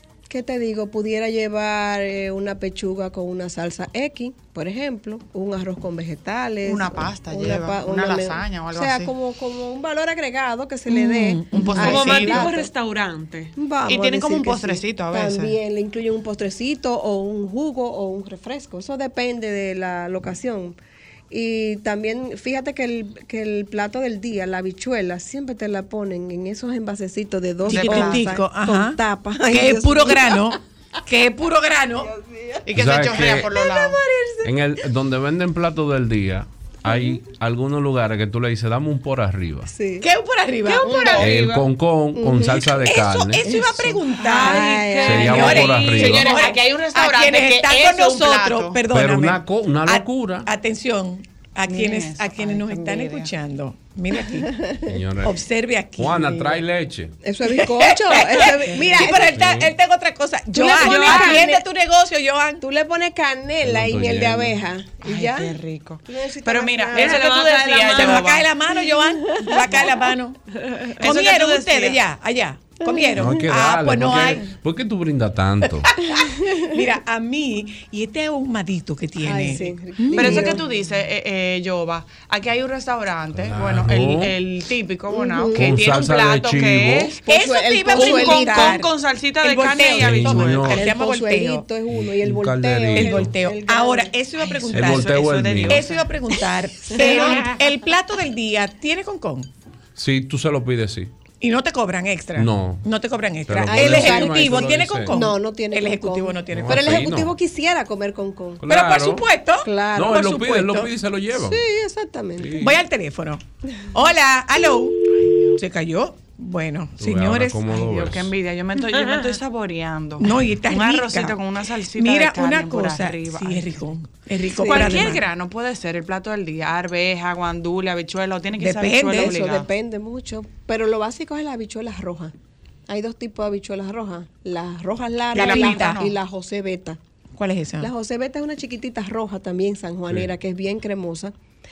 ¿qué te digo? Pudiera llevar eh, una pechuga con una salsa X, por ejemplo, un arroz con vegetales. Una pasta lleva, una me- lasaña o algo O sea, así. como, como un valor agregado que se le dé. Mm, un a ese Como más tipo plato. restaurante. Vamos Y tienen a decir como un que sí. postrecito a veces. También le incluyen un postrecito o un jugo o un refresco. Eso depende de la locación. Y también fíjate que el, que el plato del día, la habichuela, siempre te la ponen en esos envasecitos de dos chiquitico, onzas ajá. con tapa. Ay, que es Dios puro mío. grano, que es puro grano. Y que se ¿Sabes chorrea qué? por los lados. En el, donde venden platos del día, hay algunos lugares que tú le dices, dame un por arriba. Sí. Que es por arriba. por El concón con salsa de Eso, carne. eso iba a preguntar. Ay, qué Se llama señores. por arriba. Señores, aquí hay un restaurante A quienes que están eso con es un nosotros, plato. perdóname. Pero una co- una A- locura. atención, a Miren quienes, eso, a quienes ay, nos qué están envidia. escuchando. Mira aquí. Señores. Observe aquí. Juana, trae leche. Eso es bizcocho. eso es- mira, sí, pero él, está- Sí. él tengo otra cosa. Tú le Joan, pones atiende carne. tu negocio, Joan. tú le pones canela y Estoy miel de lleno. abeja. Y Ay, ya. qué rico. Tú necesitas Pero más mira, nada. eso Ese que le tú va a caer la decías, mano. Se va Joan. Yoba. a caer la mano, Joan. Se va a caer la mano. que ¿Comieron tú ustedes decías. ya? Allá. ¿Comieron? No hay que ah, darle, pues no porque- hay. ¿Por qué tú brindas tanto? Mira, a mí, y este ahumadito que tiene. Ay, sí. Pero eso Mira. que tú dices, eh, eh, Yoba, aquí hay un restaurante, Claro. bueno, el, el típico, bueno, que Con tiene un salsa de plato que chivo. es Pozue- Eso te Pues, el iba a un pozuelito. preguntar. concón con salsita de El carne y volteo. habichuela. Señor. Se llama El volteo. pozuelito es uno y el Un volteo. calderito. El volteo. el grande. Ahora, eso iba a preguntar. El volteo Eso- eso es de mío. Dios. Eso iba a preguntar. Pero el plato del día tiene concón. Si tú se lo pides, sí. Y no te cobran extra. No. No te cobran extra. Pero por el encima eso ejecutivo lo tiene dice. concón. No, no tiene. El con ejecutivo con. no tiene Ah, No, concón. Pero el así ejecutivo no. quisiera comer con con. Pero por Claro. supuesto. Claro. No, por él lo pide, él lo supuesto. pide y se lo lleva. Sí, exactamente. Sí. Voy al teléfono. Hola, hello. Se cayó. Bueno, Tú ve ahora señores. cómo lo Ay, Dios, ves. qué envidia. Yo me estoy, yo me estoy saboreando. No, y está Un rica. arrocito con una salsita Mira, de carne una cosa. por arriba. Sí, es rico. Es rico. Sí. para Cualquier demás. grano puede ser el plato del día, arveja, guandule, habichuela, o tiene que Depende, ser habichuela Eso obligado. depende mucho. Pero lo básico es la habichuela roja. Hay dos tipos de habichuelas rojas. Las rojas largas La y, la, pinta, no. y la José Beta. ¿Cuál es esa? La José Beta es una chiquitita roja también sanjuanera, Sí. que es bien cremosa.